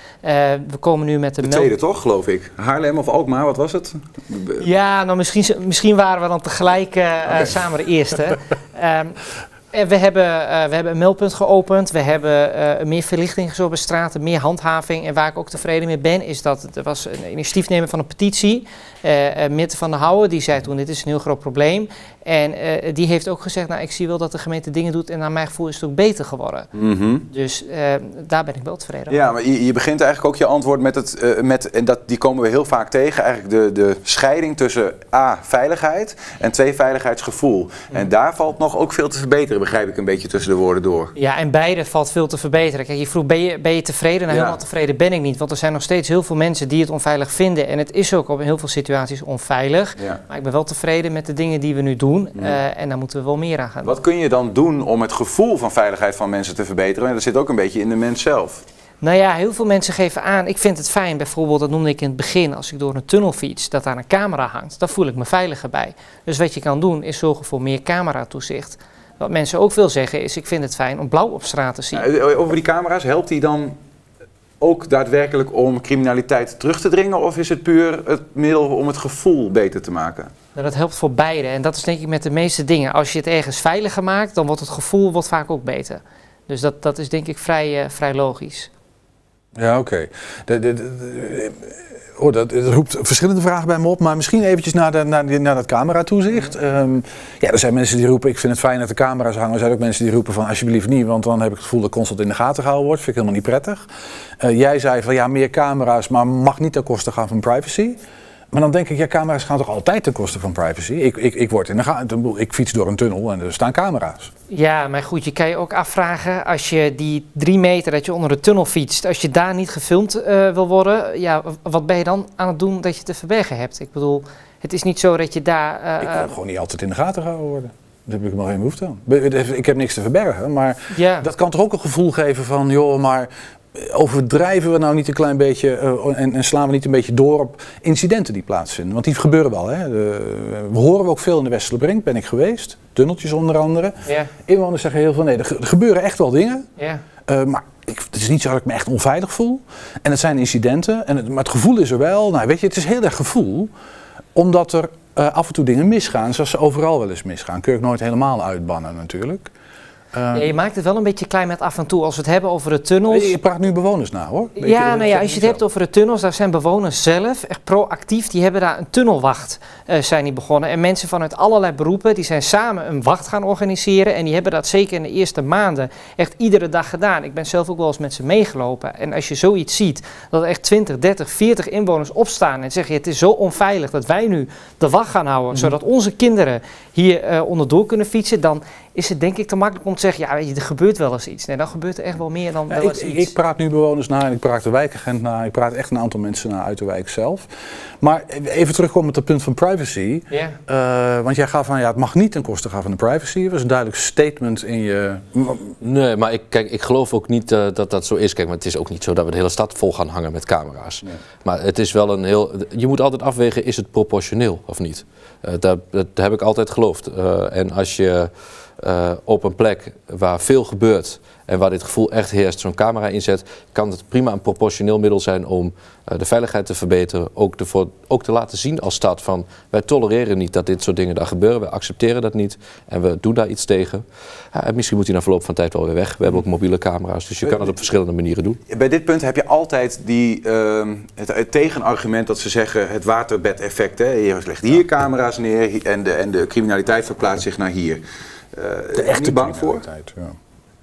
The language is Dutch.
Eh, we komen nu met de, De tweede toch, geloof ik. Haarlem of Alkmaar, wat was het? Ja, nou misschien, misschien waren we dan tegelijk eh, eh, samen de eerste. En we hebben, we hebben een meldpunt geopend. We hebben meer verlichting gezorgd bij straten, meer handhaving. En waar ik ook tevreden mee ben, is dat er was een initiatiefnemer van een petitie, uh, Mitte van der Houwen, die zei toen dit is een heel groot probleem. En eh, die heeft ook gezegd, nou ik zie wel dat de gemeente dingen doet en naar mijn gevoel is het ook beter geworden. Mhm. Dus daar ben ik wel tevreden over. Ja, maar je, je begint eigenlijk ook je antwoord met het, met, en dat, die komen we heel vaak tegen, eigenlijk de, de scheiding tussen A, veiligheid en twee, veiligheidsgevoel. En daar valt nog ook veel te verbeteren, begrijp ik een beetje tussen de woorden door. Ja, en beide valt veel te verbeteren. Kijk, je vroeg, ben je, ben je tevreden? Nou, Ja. helemaal tevreden ben ik niet. Want er zijn nog steeds heel veel mensen die het onveilig vinden. En het is ook op heel veel situaties onveilig. Ja. Maar ik ben wel tevreden met de dingen die we nu doen. Ja. Eh, en daar moeten we wel meer aan gaan doen. Wat kun je dan doen om het gevoel van veiligheid van mensen te verbeteren? En dat zit ook een beetje in de mens zelf. Nou ja, heel veel mensen geven aan. Ik vind het fijn, bijvoorbeeld, dat noemde ik in het begin, als ik door een tunnel fiets, dat daar een camera hangt. Daar voel ik me veiliger bij. Dus wat je kan doen, is zorgen voor meer cameratoezicht. Wat mensen ook veel zeggen, is: ik vind het fijn om blauw op straat te zien. Eh, Over die camera's, helpt die dan ook daadwerkelijk om criminaliteit terug te dringen? Of is het puur het middel om het gevoel beter te maken? Nou, dat helpt voor beide. En dat is denk ik met de meeste dingen. Als je het ergens veiliger maakt, dan wordt het gevoel wordt vaak ook beter. Dus dat, dat is denk ik vrij, eh, vrij logisch. Ja, oké. Oh, dat, dat roept verschillende vragen bij me op, maar misschien eventjes naar, de, naar, die- naar dat cameratoezicht. Ehm ja, er zijn mensen die roepen, ik vind het fijn dat de camera's hangen. Er zijn ook mensen die roepen van, alsjeblieft niet, want dan heb ik het gevoel dat constant in de gaten gehouden wordt. Vind ik helemaal niet prettig. Eh, jij zei van, ja, meer camera's, maar mag niet ten koste gaan van privacy. Maar dan denk ik, ja, camera's gaan toch altijd ten koste van privacy? Ik, ik, ik, word in de gaten, ik fiets door een tunnel en er staan camera's. Ja, maar goed, je kan je ook afvragen als je die drie meter dat je onder de tunnel fietst, als je daar niet gefilmd eh, wil worden, ja, wat ben je dan aan het doen dat je te verbergen hebt? Ik bedoel, het is niet zo dat je daar. eh, Ik wil gewoon niet altijd in de gaten gehouden worden. Daar heb ik helemaal geen behoefte aan. Ik heb niks te verbergen, maar ja. dat kan toch ook een gevoel geven van, joh, maar overdrijven we nou niet een klein beetje eh, en, en slaan we niet een beetje door op incidenten die plaatsvinden? Want die gebeuren wel. Hè? De- we horen ook veel in de Westerlebrink, ben ik geweest. Tunneltjes onder andere. Inwoners zeggen heel veel, nee, er, ge- er gebeuren echt wel dingen. ja. Eh, maar ik, het is niet zo dat ik me echt onveilig voel. En het zijn incidenten. En het, maar het gevoel is er wel. Nou, weet je, het is heel erg gevoel. Omdat er eh, af en toe dingen misgaan. Zoals ze overal wel eens misgaan. Kun je ook nooit helemaal uitbannen natuurlijk. Eh, Ja, je maakt het wel een beetje klein met af en toe. Als we het hebben over de tunnels. je praat nu bewoners na hoor. Ja, nou ja, als je het hebt over de tunnels, daar zijn bewoners zelf echt proactief. Die hebben daar een tunnelwacht eh, zijn die begonnen. En mensen vanuit allerlei beroepen, die zijn samen een wacht gaan organiseren. En die hebben dat zeker in de eerste maanden echt iedere dag gedaan. Ik ben zelf ook wel eens met ze meegelopen. En als je zoiets ziet, dat er echt 20, 30, 40 inwoners opstaan en zeggen, het is zo onveilig dat wij nu de wacht gaan houden, Mhm. zodat onze kinderen hier eh, onderdoor kunnen fietsen, dan is het denk ik te makkelijk om te zeggen, ja, weet je, er gebeurt wel eens iets. Nee, dan gebeurt er echt wel meer dan Ja, wel ik, eens ik, iets. ik praat nu bewoners na en ik praat de wijkagent na. Ik praat echt een aantal mensen na uit de wijk zelf. Maar even terugkomen op het punt van privacy. ja. Eh, want jij gaf van ja, het mag niet ten koste gaan van de privacy. Dat was een duidelijk statement in je. Nee, maar ik, kijk, ik geloof ook niet eh, dat dat zo is. Kijk, maar het is ook niet zo dat we de hele stad vol gaan hangen met camera's. Nee. Maar het is wel een heel. Je moet altijd afwegen: is het proportioneel of niet? Eh, dat, dat heb ik altijd geloofd. Eh, en als je eh, op een plek waar veel gebeurt en waar dit gevoel echt heerst, zo'n camera inzet, kan het prima een proportioneel middel zijn om eh, de veiligheid te verbeteren. Ook te, voor, ook te laten zien als stad van wij tolereren niet dat dit soort dingen daar gebeuren. We accepteren dat niet en we doen daar iets tegen. Ja, en misschien moet hij na verloop van tijd wel weer weg. We hebben ook mobiele camera's, dus je kan het op verschillende manieren doen. Bij dit punt heb je altijd die, ehm, het, het tegenargument dat ze zeggen het waterbedeffect. Hè. Je legt hier camera's neer en de, en de criminaliteit verplaatst zich naar hier. De echte bang voor? Ja.